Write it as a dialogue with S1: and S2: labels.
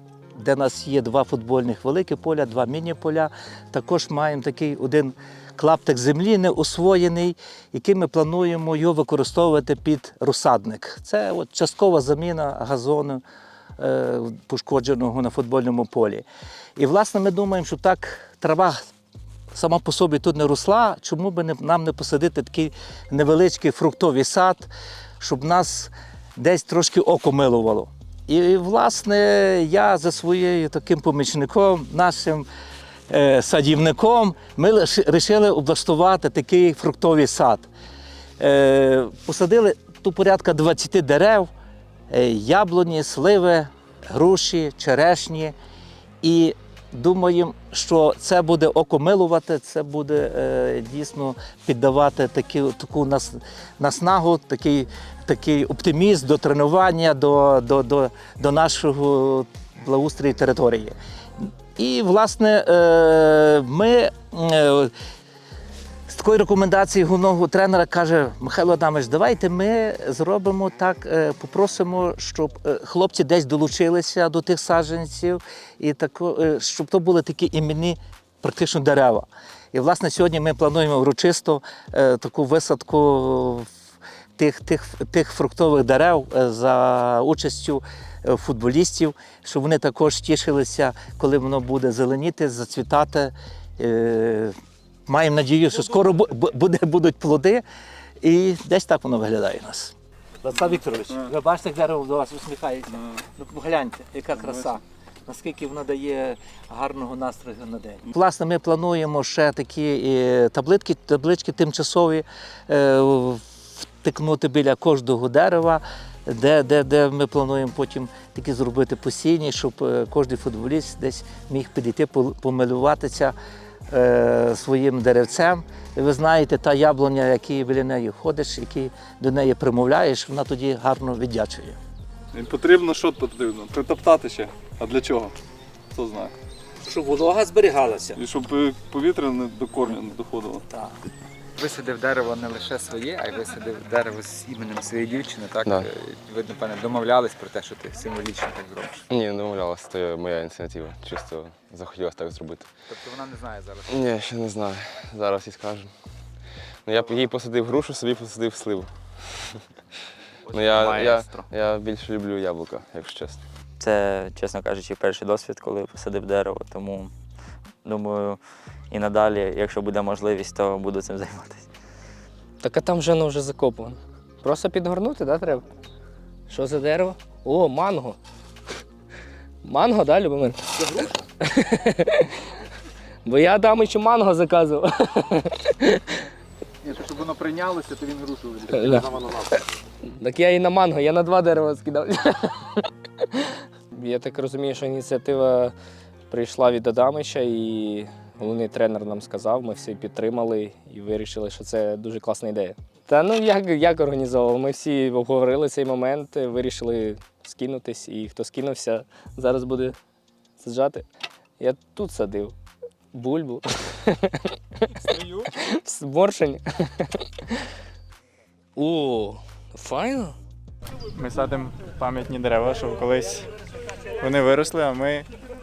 S1: де у нас є два футбольних великі поля, два міні-поля. Також маємо такий один клаптик землі неосвоєний, який ми плануємо його використовувати під розсадник. Це от часткова заміна газону е, пошкодженого на футбольному полі. І, власне, ми думаємо, що так трава сама по собі тут не росла, чому би нам не посадити такий невеличкий фруктовий сад, щоб нас десь трошки око милувало. І, власне, я за своєю таким помічником, нашим е, садівником, ми вирішили облаштувати такий фруктовий сад. Е, посадили тут порядка 20 дерев, е, яблуні, сливи, груші, черешні. І думаємо, що це буде окомилувати, це буде е, дійсно піддавати такі, таку нас, наснагу, такий, такий оптимізм до тренування, до, до, до, до нашого благоустрою території. І, власне, е, ми. Е, такої рекомендації головного тренера каже Михайло Адамович, давайте ми зробимо так, е, попросимо, щоб е, хлопці десь долучилися до тих саджанців, і тако, е, щоб то були такі іменні практично дерева. І власне сьогодні ми плануємо урочисто таку висадку тих, тих, тих фруктових дерев за участю футболістів, щоб вони також тішилися, коли воно буде зеленіти, зацвітати. Маємо надію, що скоро бу- бу- буде, будуть плоди, і десь так воно виглядає у нас. Лаца Вікторович, ви бачите, як дерево до вас усміхається? Ну погляньте, яка краса. Наскільки вона дає гарного настрою на день. Власне, ми плануємо ще такі е, таблички, таблички тимчасові е, втикнути біля кожного дерева, де, де, де ми плануємо потім такі зробити постійні, щоб е, кожен футболіст десь міг підійти, помилуватися е, своїм деревцем. І ви знаєте, та яблуня, які біля неї ходиш, які до неї примовляєш, вона тоді гарно віддячує.
S2: І потрібно що потрібно? Притоптати ще. А для чого? Хто знає?
S1: Щоб волога зберігалася.
S2: І щоб е, повітря не до корня не доходило.
S1: Так.
S3: Висадив дерево не лише своє, а й висадив дерево з іменем своєї дівчини. Так
S4: Да.
S3: Е, ви напевне домовлялись про те, що ти символічно так зробиш.
S4: Ні, не домовлялася, то моя ініціатива. Чисто захотілося так зробити.
S3: Тобто вона не знає зараз.
S4: Ні, ще не знаю. Зараз їй скажу. Ну, я б їй посадив грушу, собі посадив сливу. Ну, я, я, я більше люблю яблука, якщо чесно.
S5: Це, чесно кажучи, перший досвід, коли посадив дерево. Тому думаю, і надалі, якщо буде можливість, то буду цим займатися.
S6: Так а там вже воно вже закопано. Просто підгорнути, да, треба? Що за дерево? О, манго. Манго, да, Любомир? Бо я Адамичу манго заказував.
S3: Ні, то щоб воно прийнялося, то він грушу
S6: Да. Так я і на манго, я на два дерева скидав. Я так розумію, що ініціатива прийшла від Адамича, і головний тренер нам сказав, ми всі підтримали і вирішили, що це дуже класна ідея. Та ну як, як організовував? Ми всі обговорили цей момент, вирішили скинутись, і хто скинувся, зараз буде саджати. Я тут садив бульбу. Боршень. О, файно.
S7: Ми садимо пам'ятні дерева, щоб колись вони виросли, а ми